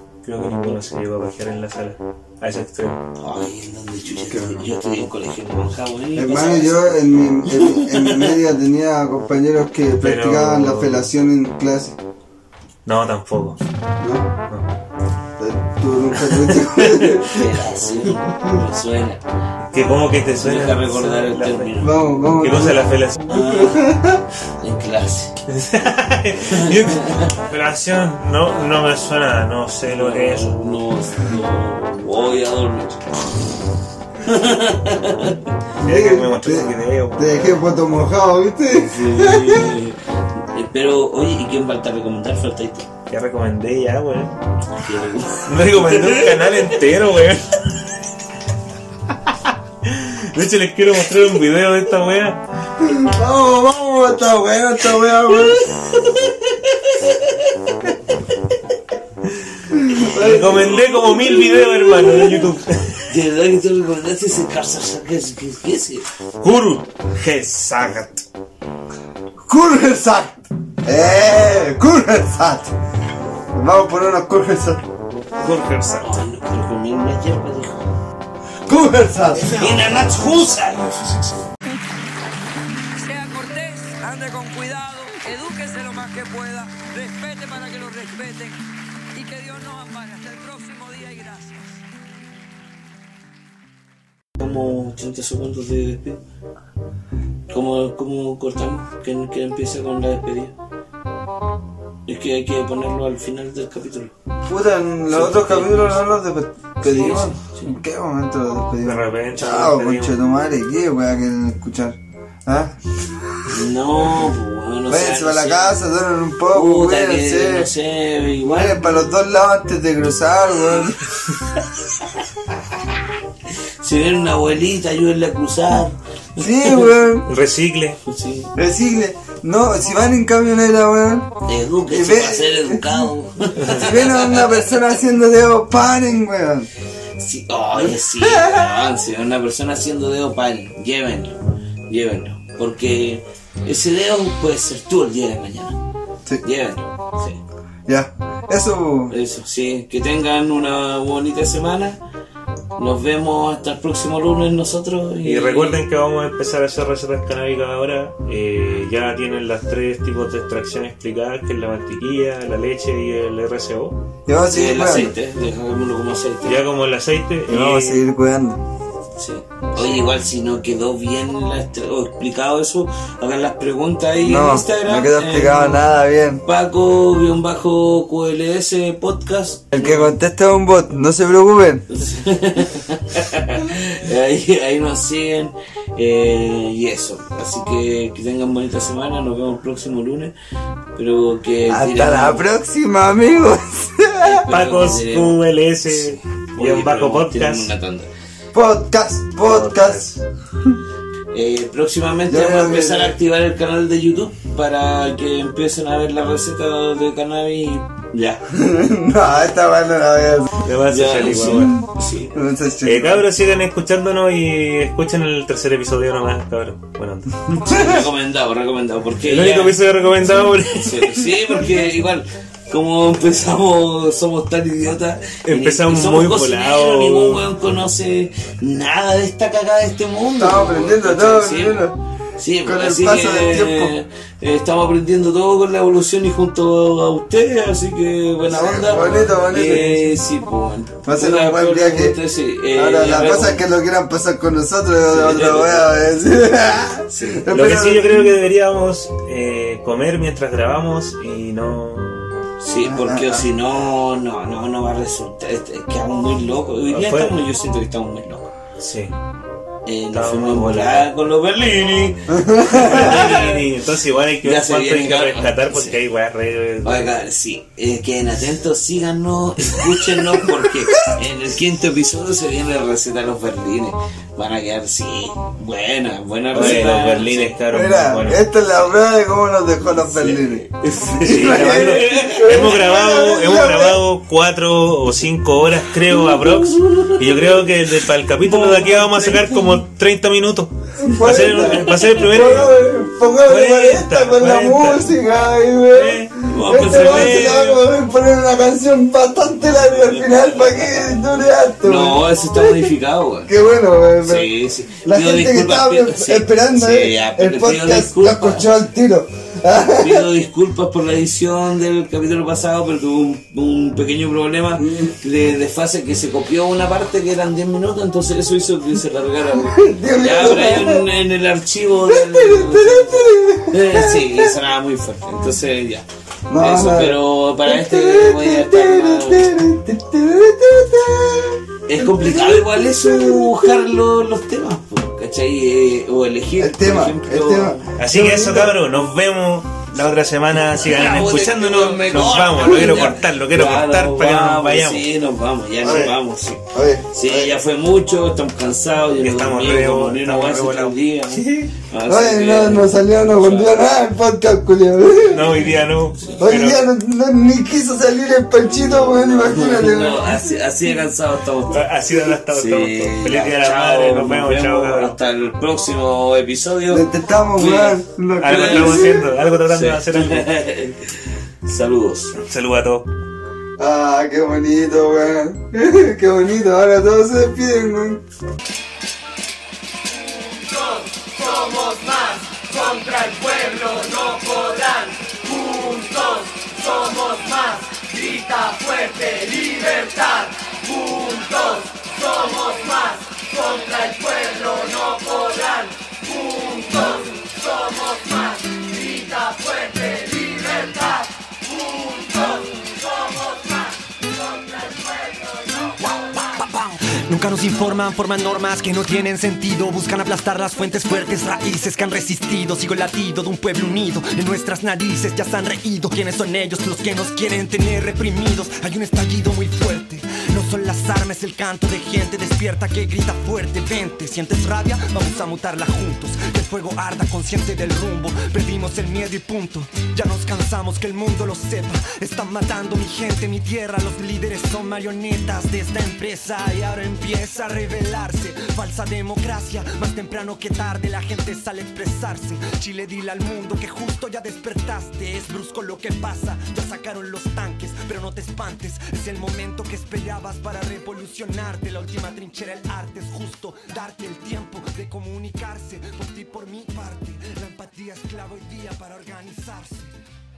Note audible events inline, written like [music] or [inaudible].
Creo que ninguno se llegó a bajar en la sala. A ese extremo. Ay, ¿en dónde chucha? estoy? Yo estudié en colegio en Manhattan. ¿eh? Hermano, yo en mi, en, en mi media tenía compañeros que practicaban la felación en clase. No, tampoco. ¿No? Tú nunca tuviste. Me suena. Que como que te suena. Deja recordar el la- término. [laughs] Vamos, vamos. ¿Qué cosa la felación? [laughs] Ah, [laughs] en clase. Yo- Felación, no, no me suena, no sé lo que es. eso. No, no voy a dormir. Mira que me mostró un video. Te dejé foto mojado, ¿viste? [laughs] Eh, Pero, oye, ¿y quién falta recomendar? Falta esto. Ya recomendé ya, weón. Recomendé un canal entero, weón. De hecho, les quiero mostrar un video de esta wea. Vamos, vamos, esta weá, esta weá, weón. Recomendé como mil videos, hermano, de YouTube. De verdad que tú recomendaste ese Karzasha, ¿qué es? ¿Qué es? ¿Qué es? Guru Gesagat. Kurhersat. Eh, Kurhersat. Vamos a poner unos Kurhersat. Guru Gesagat. Ay, no quiero comer una hierba, dijo. Kurhersat. ¡Y la Natsusa! Sea cortés, ande con cuidado, edúquese lo más que pueda, respete para que lo respeten y que Dios nos ampare. Hasta el próximo día y gracias. Como 80 segundos de despedida. ¿Cómo, cómo cortamos? ¿Quién, quién empieza con la despedida? Es que hay que ponerlo al final del capítulo. Puta, en los Sí, otros sí. capítulos no los despedimos. Sí, sí, sí. ¿En qué momento los De despedimos? repente, Chao, despedimos. concha de tu madre, qué weá que escuchar. ¿Ah? No, pues bueno, o sea, Váyanse no para la sé. casa, duermen un poco, Puta que, no cuídense. sé, igual. Vayan Eh. para los dos lados antes de [laughs] cruzar, weón. Si ven una abuelita, ayúdenle a cruzar. pues Sí, weón. Recicle. Sí. Recicle. No, si van en camioneta, weón. Y Edúquense ve- para ser educado. [laughs] Si ven a una persona haciendo dedo, paren, weón. Sí, oye, sí, weón, si es una persona haciendo dedo pal, llévenlo, llévenlo, porque ese dedo puede ser tú el día de mañana, Sí, llévenlo, sí, ya. Eso. eso, sí, que tengan una bonita semana, nos vemos hasta el próximo lunes nosotros Y recuerden que vamos a empezar a hacer recetas canábicas ahora. Eh, ya tienen las tres tipos de extracciones explicadas, que es la mantequilla, la leche y el RCO. Y vamos a seguir el weón. aceite, dejémoslo como aceite, Ya como el aceite. Y vamos a eh, seguir cuidando. sí. Oye, igual si no quedó bien la estra- o explicado eso, hagan las preguntas ahí en No, Instagram. eh, no quedó explicado en nada bien. Paco-QLS podcast. [laughs] El que conteste es un bot, no se preocupen. ahí, ahí nos siguen eh, y eso. Así que que tengan bonita semana, nos vemos el próximo lunes. Pero que Hasta diremos- la próxima, amigos. pero que Pacos diremos- QLS y Oye, un Baco pero tenemos Podcast. una tanda. Podcast, podcast. Eh, próximamente Ya, vamos a ya, empezar ya. a activar el canal de YouTube para que empiecen a ver la receta de cannabis. Ya, [laughs] no, esta weá no la voy a hacer. Ya va a ser ya, feliz, sí, weón. sí. No sé, chico. Eh, cabros, sigan escuchándonos y escuchen el tercer episodio nomás, cabros. Bueno, Recomendado, recomendado. Porque el ya- único episodio recomendado por- Sí, sí, porque igual, como empezamos, somos tan idiotas. Empezamos y somos muy cocineros, volados. Ningún weón conoce nada de esta cagada de este mundo. Estamos aprendiendo, ¿cachai? estamos Sí, aprendiendo. Sí, Con el así paso que, del tiempo. eh, estamos aprendiendo todo con la evolución y junto a ustedes, así que buena Sí, onda. bonito, bonito. Eh, sí, pues, bueno. Va a ser Puta, un buen pero viaje. ustedes, sí, eh, Ahora, ya la vemos. cosa es que lo quieran pasar con nosotros, Sí, otra sí. weá, weón. [laughs] Sí. Lo que sí yo creo que deberíamos eh, comer mientras grabamos y no... Sí, Ah, porque si no, no, no, no va a resultar. Es- es- Quedamos muy locos. Hoy día Fue- estamos, yo siento que estamos muy locos. Sí. Eh, nos Estamos fuimos a muy volar con los Berlini. Entonces igual hay que Ya ver se cuánto hay viene, que cabrón. rescatar porque Sí. Ah, hay weas re... Oiga, sí, eh, queden atentos, síganos, escúchenos, porque en el quinto episodio se viene la receta de los Berlines. Van a quedar, sí, buena, buena Oye, receta. los berlines, cabrón. Mira, bueno. este esta es la prueba de cómo nos dejó los Berlines. Sí, grabando- hemos grabado, hemos grabado cuatro o cinco horas, creo, a Brox. Y yo creo que de- para el capítulo de aquí vamos a sacar como 30 minutos. Va a ser, va a ser el primero. Pongamos 40, 40 con la 40. música, ay, Eh, weón. vamos a Este poner weón se la va a poder poner una canción bastante larga al final para que dure harto. No, eso está modificado, güey. Qué bueno, weón. Sí, sí. La Pido gente que disculpas, estaba pido- sí, esperando sí, eh, ya, el pido podcast lo disculpas. escuchó al tiro. Pido disculpas por la edición del capítulo pasado, pero tuve un, un pequeño problema de, de fase que se copió una parte que eran 10 minutos, entonces eso hizo que se [laughs] largara. Dios Ya, mío. pero hay un- en el archivo del. Eh, sí, y sonaba muy fuerte, entonces ya. No, Eso, no. pero para este voy a estar más- Es complicado igual eso, buscar lo- los temas, po, ¿cachai? Eh, o elegir. El por tema, ejemplo, el tema. Así que eso, cabros, nos vemos la otra semana. Ah, Sigan vos escuchándonos. te- me Nos corta, vamos, lo quiero ya. cortar, lo quiero Ya, cortar nos para que nos vamos, vayamos. Sí, nos vamos, ya Oye. nos vamos, sí. Oye, Sí, oye, ya fue mucho, estamos cansados, ya Ya no estamos dormimos, re- como ni una estamos hueá re hace volados. tres días. Así oye, que- no, no salió, no volvió nada el podcast, culiao. No, hoy día no. Hoy pero- día no, no- ni quiso salir el panchito, weón, imagínate. No, weón. así, así de cansados estamos. todos. Así nos ha estado Sí, estamos todos. Feliz ya, día de la chao, madre, nos vemos, chao, cabros. Hasta el próximo episodio. Detestamos, weón. lo que- Algo estamos haciendo, algo tratando de hacer algo. [laughs] Saludos. Saludos a todos. Ah, qué bonito, weón. [laughs] qué bonito, ahora todos se despiden, weón. Nunca nos informan, forman normas que no tienen sentido. Buscan aplastar las fuentes fuertes, raíces que han resistido. Sigo el latido de un pueblo unido. En nuestras narices ya se han reído. ¿Quiénes son ellos los que nos quieren tener reprimidos? Hay un estallido muy fuerte. No son las armas, es el canto de gente despierta que grita fuerte. Vente, sientes rabia, vamos a mutarla juntos. Que el fuego arda consciente del rumbo. Perdimos el miedo y punto. Ya nos cansamos que el mundo lo sepa. Están matando mi gente, mi tierra. Los líderes son marionetas de esta empresa. Y ahora empieza a revelarse. Falsa democracia, más temprano que tarde la gente sale a expresarse. Chile dile al mundo que justo ya despertaste. Es brusco lo que pasa, ya sacaron los tanques. Pero no te espantes, es el momento que esperabas para revolucionarte. La última trinchera, el arte es justo darte el tiempo de comunicarse. Por ti, por mi parte, la empatía es clave hoy día para organizarse.